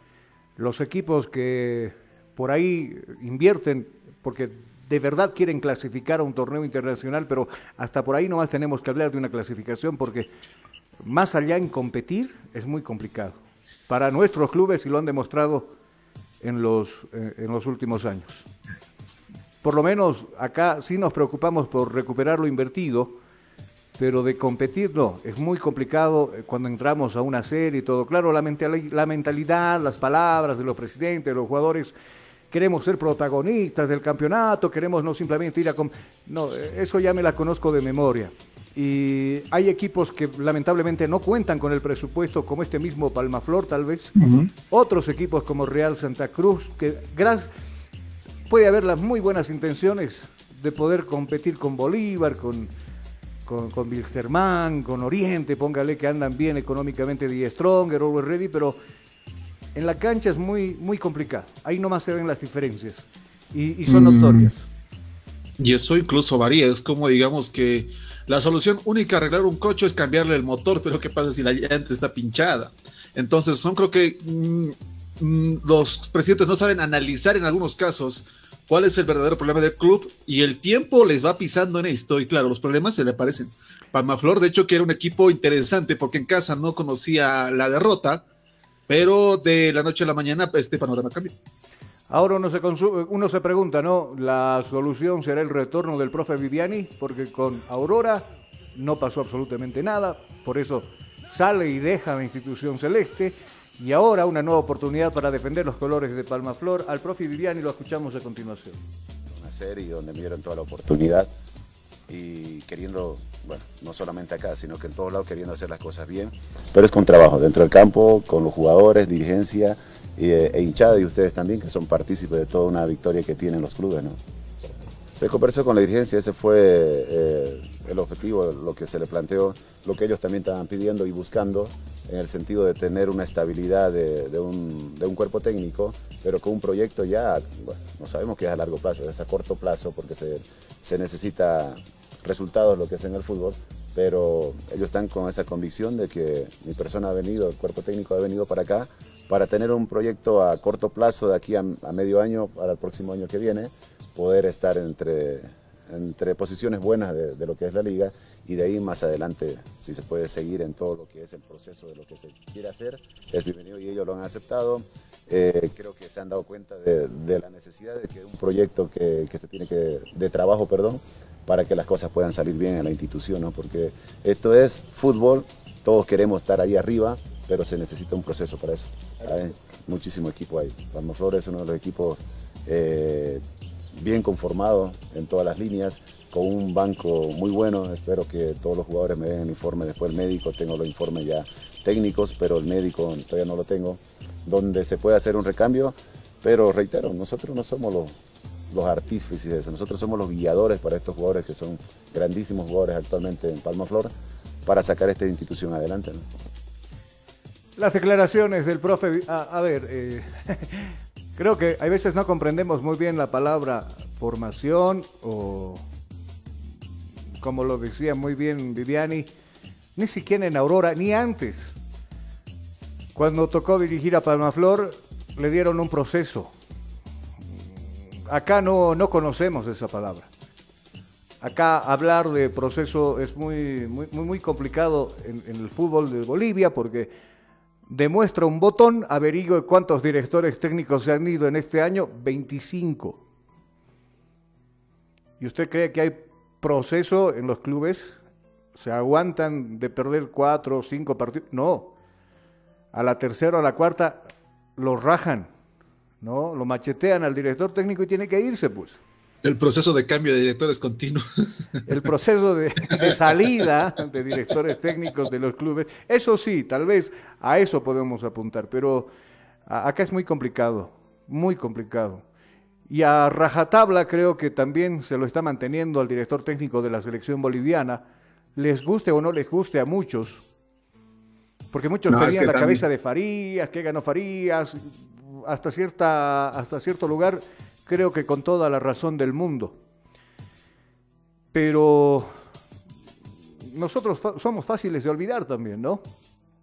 los equipos que por ahí invierten porque de verdad quieren clasificar a un torneo internacional, pero hasta por ahí nomás tenemos que hablar de una clasificación porque más allá en competir es muy complicado. Para nuestros clubes, y lo han demostrado en los, eh, en los últimos años. Por lo menos acá sí nos preocupamos por recuperar lo invertido, pero de competir no, es muy complicado eh, cuando entramos a una serie y todo. Claro, la, la mentalidad, las palabras de los presidentes, de los jugadores, queremos ser protagonistas del campeonato, queremos no simplemente ir a... No, eh, eso ya me la conozco de memoria. Y hay equipos que lamentablemente no cuentan con el presupuesto como este mismo Palmaflor tal vez, otros equipos como Real Santa Cruz, que puede haber las muy buenas intenciones de poder competir con Bolívar, con, con, con Wilstermann, con Oriente, póngale que andan bien económicamente de Stronger, Always Ready, pero en la cancha es muy, muy complicado, ahí nomás se ven las diferencias y, son mm. notorias. Y eso incluso varía, es como digamos que la solución única a arreglar un coche es cambiarle el motor, pero ¿qué pasa si la llanta está pinchada? Entonces, son creo que mm, los presidentes no saben analizar en algunos casos cuál es el verdadero problema del club y el tiempo les va pisando en esto y claro, los problemas se le aparecen. Palmaflor, de hecho, que era un equipo interesante porque en casa no conocía la derrota, pero de la noche a la mañana este panorama cambió. Ahora uno se, se pregunta, ¿no? ¿La solución será el retorno del profe Viviani? Porque con Aurora no pasó absolutamente nada, por eso sale y deja la institución celeste. Y ahora una nueva oportunidad para defender los colores de Palma Flor. Al profe Viviani lo escuchamos a continuación. Una serie donde me dieron toda la oportunidad y queriendo, bueno, no solamente acá, sino que en todos lados queriendo hacer las cosas bien. Pero es con trabajo, dentro del campo, con los jugadores, dirigencia eh, e hinchada y ustedes también, que son partícipes de toda una victoria que tienen los clubes. ¿no? Se conversó con la dirigencia, ese fue eh, el objetivo, lo que se le planteó, lo que ellos también estaban pidiendo y buscando, en el sentido de tener una estabilidad de, un, cuerpo técnico, pero con un proyecto ya, no sabemos que es a largo plazo, es a corto plazo, porque se necesita resultados lo que es en el fútbol, pero ellos están con esa convicción de que mi persona ha venido, el cuerpo técnico ha venido para acá para tener un proyecto a corto plazo de aquí a, medio año para el próximo año que viene, poder estar entre, entre posiciones buenas de, lo que es la liga y de ahí más adelante, si se puede seguir en todo lo que es el proceso de lo que se quiere hacer, es bienvenido y ellos lo han aceptado. Eh, creo que se han dado cuenta de, la necesidad de que un proyecto que, se tiene que, de trabajo, perdón, para que las cosas puedan salir bien en la institución, ¿no? porque esto es fútbol, todos queremos estar ahí arriba, pero se necesita un proceso para eso. Hay muchísimo equipo ahí. Palma Flores es uno de los equipos eh, bien conformado en todas las líneas, con un banco muy bueno. Espero que todos los jugadores me den el informe después el médico. Tengo los informes ya técnicos, pero el médico todavía no lo tengo, donde se puede hacer un recambio. Pero reitero, nosotros no somos los, los artífices, nosotros somos los guiadores para estos jugadores que son grandísimos jugadores actualmente en Palma Flor para sacar esta institución adelante. Las declaraciones del profe, a, ver, eh, creo que a veces no comprendemos muy bien la palabra formación o, como lo decía muy bien Viviani, ni siquiera en Aurora, ni antes. Cuando tocó dirigir a Palmaflor, le dieron un proceso. Acá no, no conocemos esa palabra. Acá hablar de proceso es muy, muy, muy complicado en, en el fútbol de Bolivia porque demuestra un botón, averigue cuántos directores técnicos se han ido en este año, 25. ¿Y usted cree que hay proceso en los clubes? ¿Se aguantan de perder cuatro o cinco partidos? No. A la tercera o a la cuarta lo rajan, ¿no? Lo machetean al director técnico y tiene que irse, pues. El proceso de cambio de directores continuo. El proceso de, salida de directores técnicos de los clubes. Eso sí, tal vez a eso podemos apuntar, pero acá es muy complicado, muy complicado. Y a rajatabla creo que también se lo está manteniendo al director técnico de la selección boliviana, les guste o no les guste a muchos, porque muchos no, la cabeza de Farías, que ganó Farías, hasta, cierta, hasta cierto lugar creo que con toda la razón del mundo. Pero nosotros somos fáciles de olvidar también, ¿no?